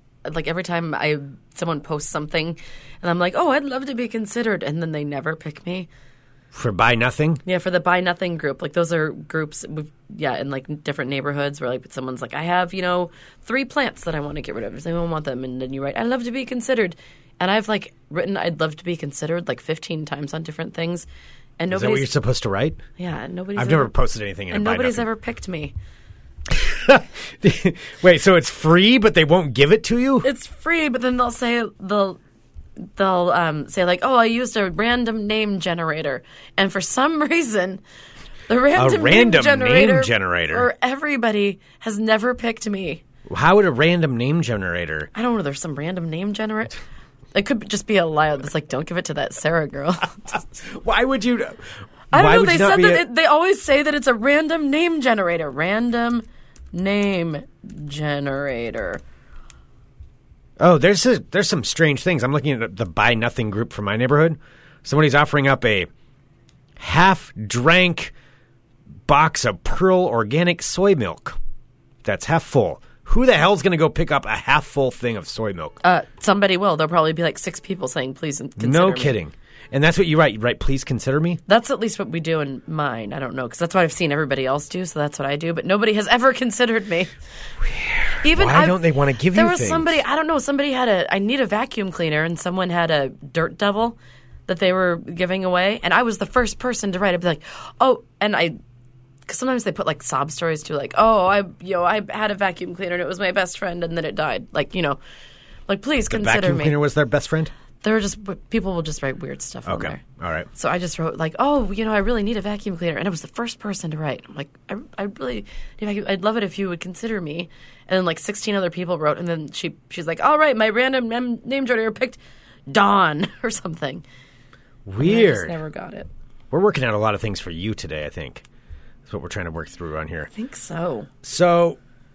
like every time I someone posts something and I'm like, oh, I'd love to be considered, and then they never pick me. For buy nothing, Yeah, for the buy nothing group, like those are groups, with, yeah, in like different neighborhoods where like someone's like, I have you know three plants that I want to get rid of. Does anyone want them? And then you write, I'd love to be considered. And I've like written, I'd love to be considered like 15 times on different things, and is that what you're nobody's supposed to write? yeah, and nobody's. I've ever, never posted anything in and a buy nobody's nothing. ever picked me. Wait, so it's free, but they won't give it to you? It's free, but then they'll say they'll they'll um, say like, "Oh, I used a random name generator," and for some reason, the random, random name generator generator. for everybody has never picked me. How would a random name generator? I don't know. There's some random name generator. It could just be a lie. It's like, don't give it to that Sarah girl. Why would you? I don't why know. Would They you not said be that a- it, they always say that it's a random name generator. Random name generator. Oh, there's a, there's some strange things. I'm looking at the buy nothing group from my neighborhood. Somebody's offering up a half drank box of Pearl organic soy milk. That's half full. Who the hell's going to go pick up a half full thing of soy milk? Uh, somebody will. There'll probably be like six people saying, "Please consider no me." kidding. And that's what you write. You write, please consider me. That's at least what we do in mine. I don't know because that's what I've seen everybody else do. So that's what I do. But nobody has ever considered me. Even Why I've- don't they wanna give There you was things? somebody I don't know. Somebody had a. I need a vacuum cleaner, and someone had a dirt devil that they were giving away, and I was the first person to write. I'd be like, oh, and I. Because sometimes they put like sob stories too, like, oh, I, you know, I had a vacuum cleaner and it was my best friend, and then it died. Like, you know, like please consider Vacuum me. cleaner was their best friend. There are just people will just write weird stuff. on there. All right. So I just wrote like, oh, you know, I really need a vacuum cleaner, and I was the first person to write. I'm like, I, I really, need a vacuum. I'd love it if you would consider me. And then like 16 other people wrote, and then she she's like, all right, my random mem- name generator picked Dawn or something. And I just Weird. never got it. We're working out a lot of things for you today, I think. That's what we're trying to work through on here. I think so. So,